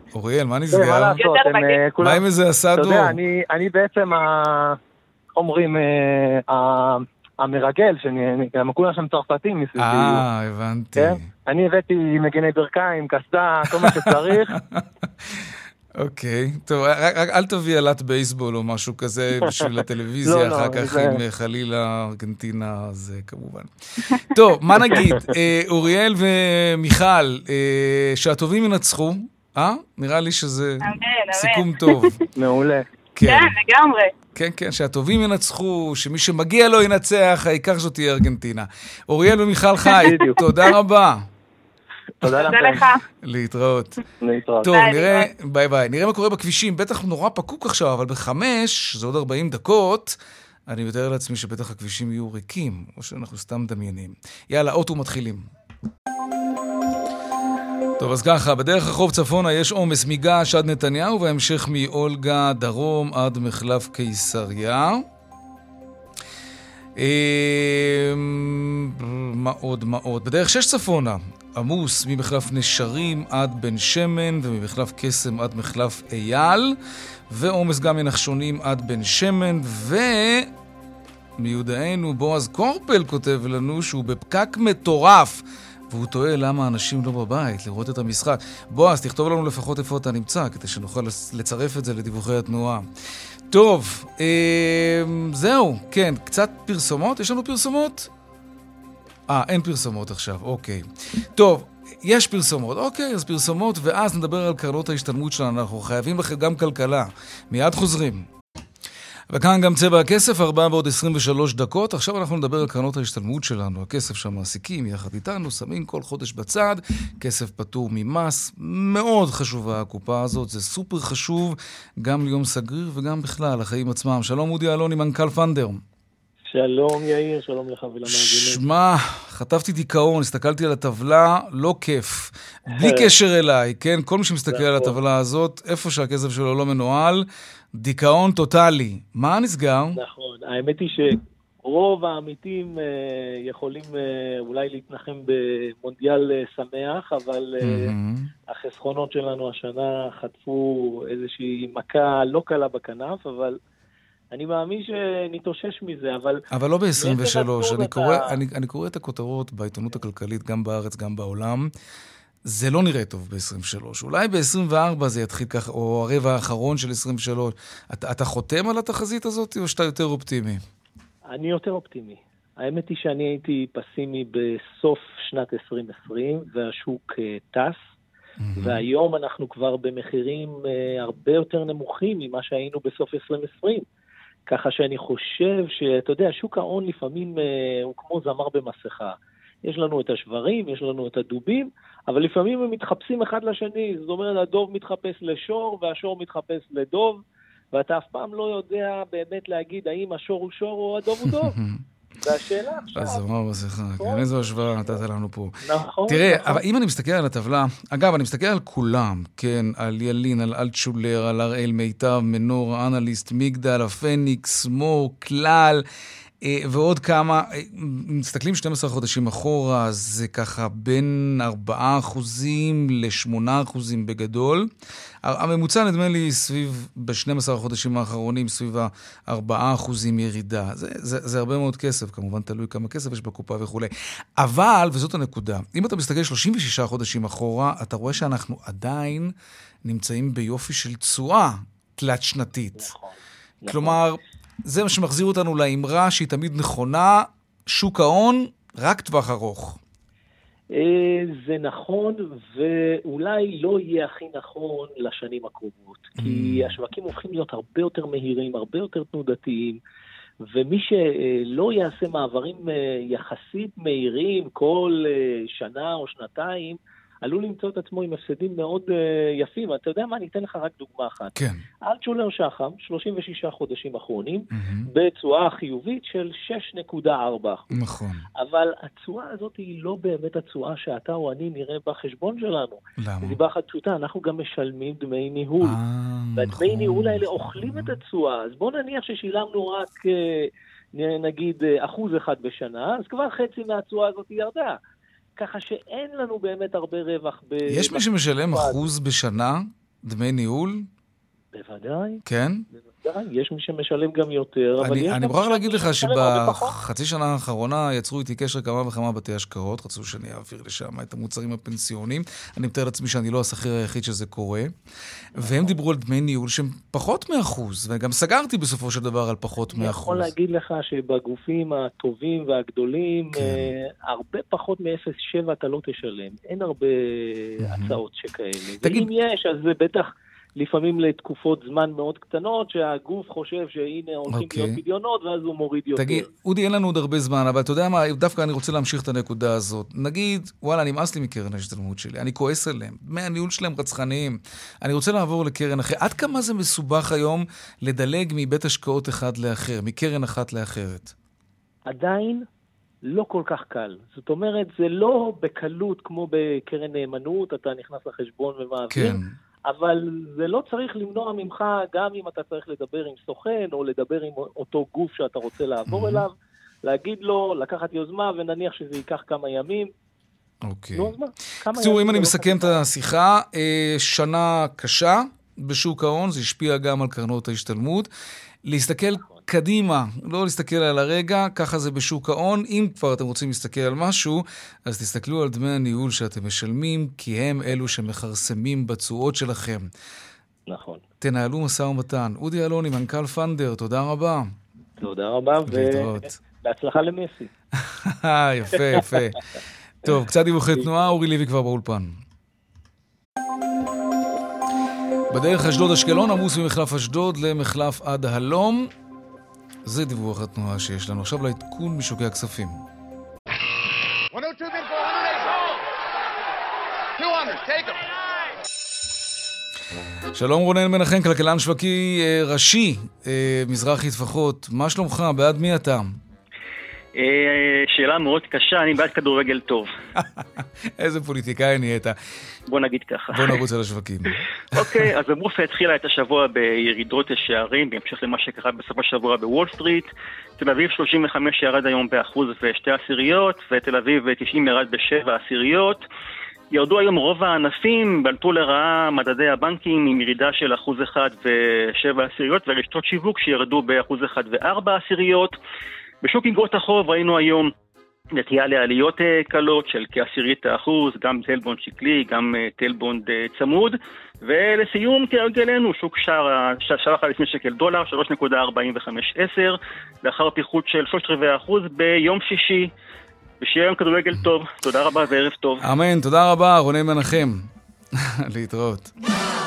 אוריאל, מה נסגר? לעשות, יותר הם אה, בגט. כולם... מה עם איזה אתה אסדו? יודע, אני, אני בעצם, ה... אומרים, אה. המרגל, שאני, גם כולם שם צרפתים מסביבי. אה, הבנתי. כן? אני הבאתי מגני ברכיים, קסדה, כל מה שצריך. אוקיי, טוב, רק, רק אל תביא עלת בייסבול או משהו כזה בשביל הטלוויזיה, לא, לא, אחר כך זה- אם אה, חלילה ארגנטינה, אז אה, כמובן. טוב, מה נגיד? אה, אוריאל ומיכל, אה, שהטובים ינצחו, אה? נראה לי שזה. סיכום טוב. מעולה. כן, לגמרי. כן, כן, שהטובים ינצחו, שמי שמגיע לו ינצח, העיקר שזאת תהיה ארגנטינה. אוריאל ומיכל חי, תודה רבה. תודה. לך. להתראות. להתראות. טוב, ביי, נראה, ביי ביי. נראה מה קורה בכבישים. בטח נורא פקוק עכשיו, אבל בחמש, זה עוד 40 דקות, אני מתאר לעצמי שבטח הכבישים יהיו ריקים, או שאנחנו סתם מדמיינים. יאללה, אוטו מתחילים. טוב, אז ככה, בדרך החוף צפונה יש עומס מגעש עד נתניהו, והמשך מאולגה דרום עד מחלף קיסריה. אמ, מה עוד, מה עוד? בדרך שש צפונה, עמוס ממחלף נשרים עד בן שמן וממחלף קסם עד מחלף אייל ועומס גם מנחשונים עד בן שמן ומיודענו בועז קורפל כותב לנו שהוא בפקק מטורף והוא תוהה למה אנשים לא בבית לראות את המשחק. בועז, תכתוב לנו לפחות איפה אתה נמצא כדי שנוכל לצרף את זה לדיווחי התנועה. טוב, אה, זהו, כן, קצת פרסומות? יש לנו פרסומות? אה, אין פרסומות עכשיו, אוקיי. טוב, יש פרסומות, אוקיי, אז פרסומות, ואז נדבר על קרנות ההשתלמות שלנו. אנחנו חייבים לכם גם כלכלה. מיד חוזרים. וכאן גם צבע הכסף, 4 ועוד 23 דקות. עכשיו אנחנו נדבר על קרנות ההשתלמות שלנו, הכסף שהמעסיקים יחד איתנו שמים כל חודש בצד, כסף פטור ממס, מאוד חשובה הקופה הזאת, זה סופר חשוב גם ליום סגריר וגם בכלל, לחיים עצמם. שלום אודי אלוני, מנכ"ל פנדר. שלום יאיר, שלום לך ולמאזינים. שמע, חטפתי דיכאון, הסתכלתי על הטבלה, לא כיף. בלי קשר אליי, כן? כל מי שמסתכל על נכון. הטבלה הזאת, איפה שהכסף שלו לא מנוהל, דיכאון טוטאלי. מה נסגר? נכון, האמת היא שרוב העמיתים אה, יכולים אה, אולי להתנחם במונדיאל אה, שמח, אבל אה. החסכונות שלנו השנה חטפו איזושהי מכה לא קלה בכנף, אבל אני מאמין שנתאושש מזה, אבל אבל לא ב-23. מאיזה נתון אני, אתה- קורא, אני, אני קורא את הכותרות בעיתונות הכלכלית, גם בארץ, גם בעולם. זה לא נראה טוב ב-23. אולי ב-24 זה יתחיל ככה, או הרבע האחרון של 23. אתה, אתה חותם על התחזית הזאת, או שאתה יותר אופטימי? אני יותר אופטימי. האמת היא שאני הייתי פסימי בסוף שנת 2020, והשוק אה, טס. והיום אנחנו כבר במחירים אה, הרבה יותר נמוכים ממה שהיינו בסוף 2020. ככה שאני חושב שאתה יודע, שוק ההון לפעמים אה, הוא כמו זמר במסכה. יש לנו את השברים, יש לנו את הדובים, אבל לפעמים הם מתחפשים אחד לשני. זאת אומרת, הדוב מתחפש לשור והשור מתחפש לדוב, ואתה אף פעם לא יודע באמת להגיד האם השור הוא שור או הדוב הוא דוב. והשאלה עכשיו... אז זמר מסכה, כן, איזו השוואה נתת לנו פה. נכון, תראה, נכון. אבל אם אני מסתכל על הטבלה, אגב, אני מסתכל על כולם, כן, על ילין, על אלטשולר, על הראל מיטב, מנור, אנליסט, מגדל, הפניקס, מור, כלל, ועוד כמה. אה, מסתכלים 12 חודשים אחורה, זה ככה בין 4 אחוזים ל-8 אחוזים בגדול. הממוצע נדמה לי סביב, ב-12 החודשים האחרונים, סביב ה-4 אחוזים ירידה. זה, זה, זה הרבה מאוד כסף, כמובן תלוי כמה כסף יש בקופה וכולי. אבל, וזאת הנקודה, אם אתה מסתכל 36 חודשים אחורה, אתה רואה שאנחנו עדיין נמצאים ביופי של תשואה תלת-שנתית. נכון. כלומר, זה מה שמחזיר אותנו לאמרה שהיא תמיד נכונה, שוק ההון, רק טווח ארוך. אה, זה נכון, ואולי לא יהיה הכי נכון לשנים הקרובות. כי Mm. השווקים הופכים להיות הרבה יותר מהירים, הרבה יותר תנודתיים, ומי שלא יעשה מעברים אה, יחסית מהירים כל אה, שנה או שנתיים, עלול למצוא את עצמו עם הפסדים מאוד אה, יפים. אתה יודע מה? אני אתן לך רק דוגמה אחת. כן. אלטשולר שחם, 36 חודשים אחרונים, מהמם. בתשואה חיובית של 6.4%. נכון. אבל התשואה הזאת היא לא באמת התשואה שאתה או אני נראה בחשבון שלנו. למה? מסיבה אחת פשוטה, אנחנו גם משלמים דמי ניהול. אה, והדמי נכון. ניהול האלה אוכלים את התשואה. אז בוא נניח ששילמנו רק, נ- נגיד, אה, אחוז אחד בשנה, אז כבר חצי מהתשואה הזאת ירדה. ככה שאין לנו באמת הרבה רווח. ב- יש מי שמשלם אחוז בשנה דמי ניהול? בוודאי, כן? בוודאי. יש מי שמשלם גם יותר, אבל יש אני, אני מוכרח להגיד לך. שבחצי שנה האחרונה יצרו איתי קשר כמה וכמה בתי השקעות, רצו שאני אעביר לשם את המוצרים הפנסיוניים. אני מתאר לעצמי שאני לא השכיר היחיד שזה קורה. והם דיברו על דמי ניהול שהם פחות מאחוז, וגם סגרתי בסופו של דבר על פחות אני יכול מאחוז. להגיד לך שבגופים הטובים והגדולים, כן. אה, הרבה פחות מ-0.7 אתה לא תשלם. אין הרבה הצעות שכאלה. תגיד- ואם יש, אז זה בטח לפעמים לתקופות זמן מאוד קטנות, שהגוף חושב שהנה הולכים okay. אוקיי. להיות פדיונות, ואז הוא מוריד יותר. תגיד, אודי, אין לנו עוד הרבה זמן, אבל אתה יודע מה, דווקא אני רוצה להמשיך את הנקודה הזאת. נגיד, וואלה, נמאס לי מקרן ההשתלמות שלי, אני כועס עליהם, דמי הניהול שלהם רצחניים. אני רוצה לעבור לקרן אחרת. עד כמה זה מסובך היום לדלג מבית השקעות אחד לאחר, מקרן אחת לאחרת? עדיין לא כל כך קל. זאת אומרת, זה לא בקלות כמו בקרן נאמנות, אתה נכנס לחשבון ומעביר. כן. אבל זה לא צריך למנוע ממך, גם אם אתה צריך לדבר עם סוכן, או לדבר עם אותו גוף שאתה רוצה לעבור אליו, להגיד לו, לקחת יוזמה, ונניח שזה ייקח כמה ימים. אוקיי. נו, אז מה? כמה בקיצור, ימים אם אני לא מסכם את השיחה, אה, שנה קשה בשוק ההון, זה השפיע גם על קרנות ההשתלמות. להסתכל קדימה, לא להסתכל על הרגע, ככה זה בשוק ההון. אם כבר אתם רוצים להסתכל על משהו, אז תסתכלו על דמי הניהול שאתם משלמים, כי הם אלו שמכרסמים בתשואות שלכם. נכון. תנהלו משא ומתן. אודי אלוני, מנכ"ל פנדר, תודה רבה. תודה רבה. ובהצלחה למסי. יפה, יפה. טוב, קצת דיווחי תנועה, אורי לוי כבר באולפן. בדרך אשדוד-אשקלון עמוס ממחלף אשדוד למחלף עד הלום. זה דיווח התנועה שיש לנו. עכשיו לעדכון משוקי הכספים. 102 bid for 108. 200, take them. שלום רונן מנחם, כלכלן שווקי אה, ראשי, אה, מזרחי טפחות. מה שלומך? בעד מי אתה? אה, שאלה מאוד קשה, אני בעד כדורגל טוב. איזה פוליטיקאי נהיית. בוא נגיד ככה. בוא נרוץ על השווקים. אוקיי, אז הבורסה התחילה את השבוע בירידות שערים, בהמשך למה שקרה בסוף השבוע בוול סטריט. תל אביב 35 ירד היום באחוז ושתי עשיריות, ותל אביב 90 ירד בשבע עשיריות. ירדו היום רוב הענפים, בלטו לרעה מדדי הבנקים עם ירידה של אחוז אחד ושבע עשיריות, ורשתות שיווק שירדו באחוז אחד וארבע עשיריות. בשוק אגרות החוב ראינו היום נטייה לעליות אה, קלות של כעשירית האחוז, גם טלבונד שקלי, גם אה, טלבונד אה, צמוד. ולסיום, כהרגלנו, שוק שער, שער החליפין שקל דולר, 3.4510, לאחר פיחות של 3 רבעי ביום שישי. ושיהיה יום כדורגל טוב. תודה רבה וערב טוב. אמן, תודה רבה, רונן מנחם. להתראות.